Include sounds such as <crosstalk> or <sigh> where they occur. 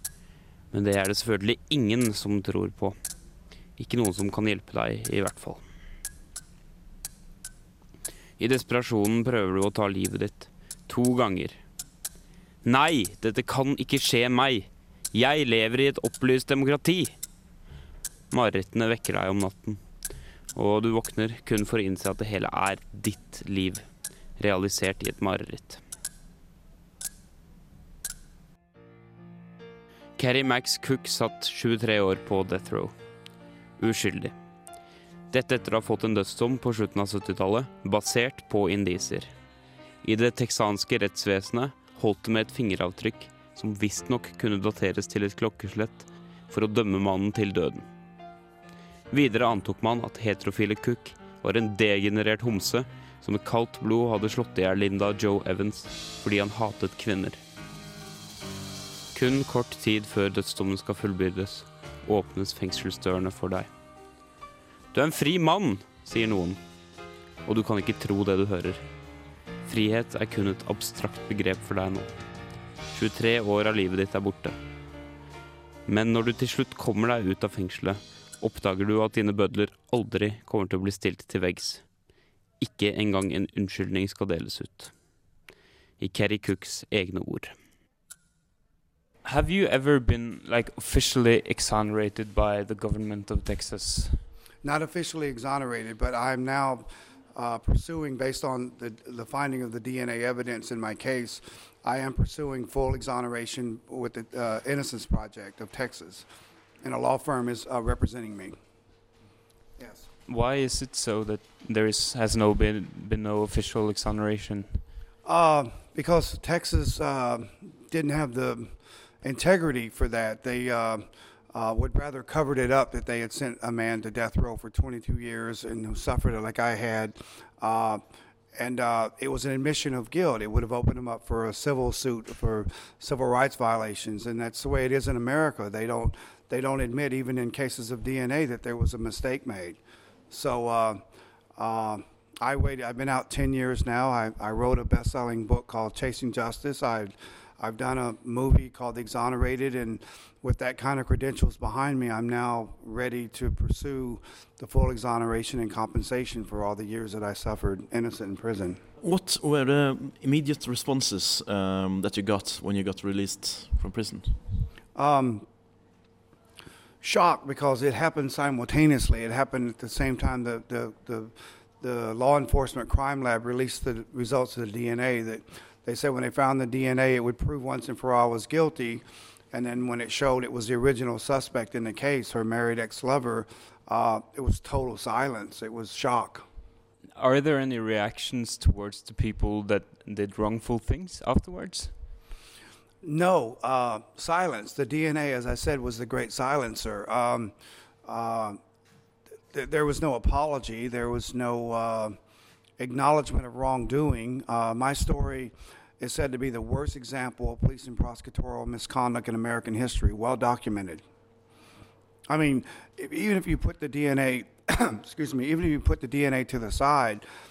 Men det er det selvfølgelig ingen som tror på. Ikke noen som kan hjelpe deg, i hvert fall. I desperasjonen prøver du å ta livet ditt. To ganger. Nei, dette kan ikke skje meg. Jeg lever i et opplyst demokrati. Marerittene vekker deg om natten, og du våkner kun for å innse at det hele er ditt liv, realisert i et mareritt. Carrie Max Cook satt 23 år på death row. Uskyldig. Dette etter å ha fått en dødsdom på slutten av 70-tallet, basert på indisier. I det texanske rettsvesenet holdt det med et fingeravtrykk som visstnok kunne dateres til et klokkeslett for å dømme mannen til døden. Videre antok man at heterofile Cook var en degenerert homse som med kaldt blod hadde slått i hjel Linda Joe Evans fordi han hatet kvinner. Kun kort tid før dødsdommen skal fullbyrdes, åpnes fengselsdørene for deg. Du er en fri mann, sier noen, og du kan ikke tro det du hører. Frihet er kun et abstrakt begrep for deg nå. 23 år av livet ditt er borte. Men når du til slutt kommer deg ut av fengselet, oppdager du at dine bødler aldri kommer til å bli stilt til veggs. Ikke engang en unnskyldning skal deles ut. I Kerry Cooks egne ord. Have you ever been like officially exonerated by the government of Texas? Not officially exonerated, but I'm now uh, pursuing, based on the, the finding of the DNA evidence in my case, I am pursuing full exoneration with the uh, Innocence Project of Texas, and a law firm is uh, representing me. Yes. Why is it so that there is has no been been no official exoneration? Uh, because Texas uh, didn't have the integrity for that. They uh, uh, would rather covered it up that they had sent a man to death row for 22 years and who suffered it like I had. Uh, and uh, it was an admission of guilt. It would have opened him up for a civil suit for civil rights violations, and that's the way it is in America. They don't they don't admit even in cases of DNA that there was a mistake made. So uh, uh, I waited. I've been out 10 years now. I, I wrote a best-selling book called Chasing Justice. I I've done a movie called The Exonerated, and with that kind of credentials behind me, I'm now ready to pursue the full exoneration and compensation for all the years that I suffered innocent in prison. What were the immediate responses um, that you got when you got released from prison? Um, shock because it happened simultaneously. It happened at the same time the, the, the, the law enforcement crime lab released the results of the DNA that they said when they found the DNA, it would prove once and for all was guilty. And then when it showed it was the original suspect in the case, her married ex lover, uh, it was total silence. It was shock. Are there any reactions towards the people that did wrongful things afterwards? No, uh, silence. The DNA, as I said, was the great silencer. Um, uh, th- there was no apology. There was no uh, acknowledgement of wrongdoing. Uh, my story is said to be the worst example of police and prosecutorial misconduct in American history, well documented. I mean, if, even if you put the DNA, <clears throat> excuse me, even if you put the DNA to the side,